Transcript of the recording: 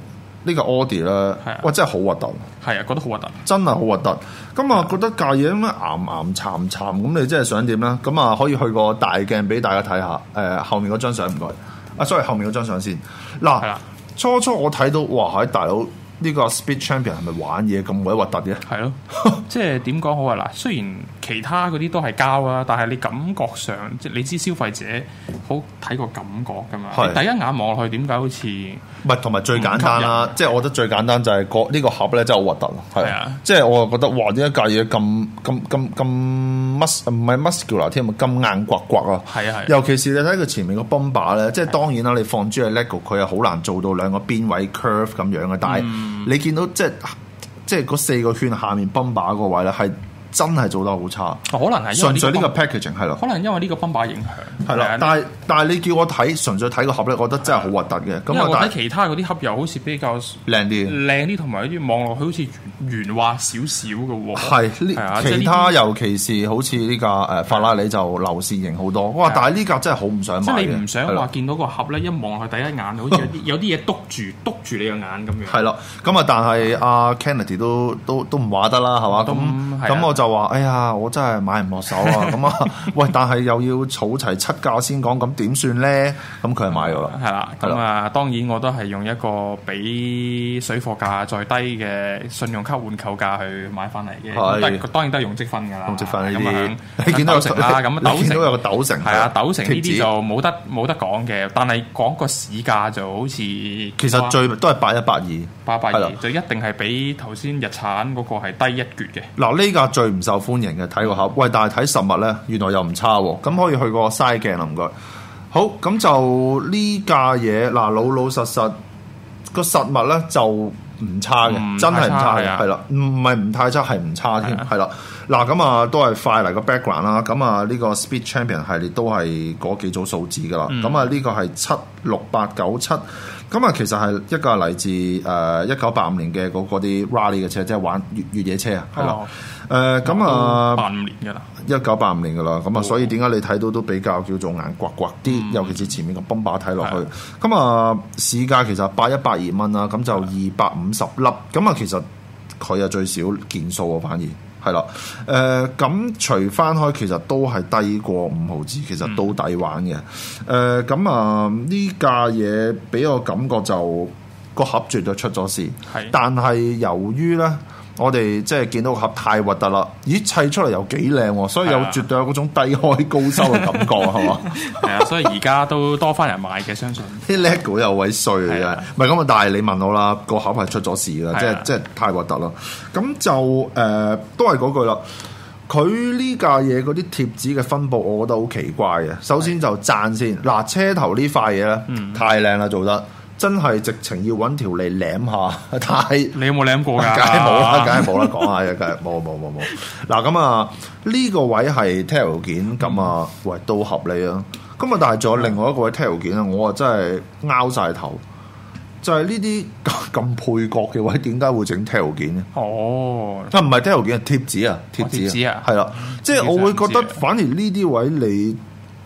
呢、個 Audi 係咧啊，哇，真係好核突，係啊，覺得好核突。真係好核突。咁啊，覺得架嘢咁樣岩岩殘殘，咁你真係想點咧？咁啊，可以去個大鏡俾大家睇下。誒、後面嗰張相唔該。啊，sorry，後面嗰張相先。係嗱啦，初初我睇到，哇，喺大佬呢、個 Speed Champion 係咪玩嘢咁鬼核突嘅？係咯，即係點講好啊？嗱，雖然其他嗰啲都係膠啊，但係你感覺上，即係你知消費者好睇個感覺噶嘛。係你第一眼望落去，點解好似係唔係，同埋最簡單啦，即係我覺得最簡單就係個呢個盒咧真係好核突啊！係嗯係啊即係我又覺得哇，呢一架嘢咁咁咁咁 mus 唔係 muscular 添啊，咁硬刮刮啊！啊係啊尤其是你睇佢前面個泵把咧，即係當然啦，你放豬嘅 lego 佢係好難做到兩個邊位 curve 咁樣嘅，但係嗯你見到即係即係嗰四個圈下面泵把個位咧，係真係做得好差。可能係因為純粹呢個個泵啊 packaging 係啦，可能因為呢個泵把影響係啦，但係但係你叫我睇純粹睇個盒咧，我覺得真係好核突嘅。因咁為嗯啊，我嗯睇但係其他嗰啲盒又好似比較靚靚啲。啲，同埋啲望落去好似圓圓滑少少嘅喎。係係呢啊即係呢其啲他尤其是好似呢架誒法拉利就流線型好多，哇！係啊但係呢架真係好唔想即買係嘅，你唔想係話啦見到個盒咧，一望落去第一眼好似 有啲有啲嘢篤住篤住你個眼咁樣。係啦，咁啊，但係阿 Kennedy 都都都唔話得啦，係都嘛？咁係啊咁我就話：哎呀，我真係買唔落手 啊！咁啊，喂，但係又要儲齊七架先講，咁點算咧？咁佢係買咗啦，係啦，係啦咁啊，當然我都係用一個比水貨價再低嘅信用卡換購價去買翻嚟嘅，係咁但係當然都係用積分㗎啦，咁積分呢咁啲啊，你見到有 鬥成啦，咁啊你鬥見成到有個斗成係啊，鬥成呢貼紙啲就冇得冇得講嘅，但係講個市價就好似其其實最都係八一八二。八百係啦二，就一定係比頭先日產嗰個係低一橛嘅。嗱，呢架最唔受歡迎嘅睇個盒，喂，但係睇實物咧，原來又唔差喎，咁可以去個嘥鏡啦，唔該。好，咁就呢架嘢嗱，老老實實個實物咧就唔差嘅，唔真係唔差太差係嘅，啊係啦，唔唔係唔太差，係唔差添，係啊係啦。嗱，咁啊都係快嚟個 background 啦，咁啊呢個 Speed Champion 系列都係嗰幾組數字噶啦，嗯咁啊呢個係七六八九七，咁啊其實係一個嚟自誒一九八五年嘅嗰嗰啲 Rally 嘅車，即係玩越越野車啊，係啦哦。誒咁啊，八五年㗎啦，一九八五年噶啦，咁啊，所以點解你睇到都比較叫做眼刮刮啲，尤其是前面個泵把睇落去係，咁啊市價其實八一百二蚊啦，咁就二百五十粒，咁啊其實佢啊最少件數啊，反而係啦，誒、咁除翻開其實都係低過五毫子，其實都抵玩嘅，誒、嗯咁啊呢架嘢俾我感覺就個盒絕對出咗事。係但係由於咧，我哋即係見到個盒太核突啦，咦砌出嚟又幾靚喎，所以有係啊絕對有嗰種低開高收嘅感覺啊，係 嘛？係啊，所以而家都多翻人買嘅，相信。啲 lego 有位衰嘅係啫啊，唔係咁啊！但係你問我啦，個盒係出咗事啦，即係係啊即係太核突啦。咁就誒、呃都係嗰句啦。佢呢架嘢嗰啲貼紙嘅分佈，我覺得好奇怪嘅。首先就讚先，嗱車頭呢塊嘢咧，嗯太靚啦，做得真係直情要揾條脷舐下， 太你有冇舐過㗎？梗係冇啦，梗係冇啦，講下嘅，梗係冇冇冇冇。嗱咁啊，呢個位係 tail 件，咁嗯啊，喂都合理啊。咁啊，但係仲有另外一個位 tail 件啊，我啊真係拗晒頭，就係呢啲 咁配角嘅位，點解會整 tail 件呢？哦，啊，唔係 tail 件，係貼紙啊，貼哦貼紙紙啊啊，係啦，即係貼紙我會上覺得紙啊反而呢啲位你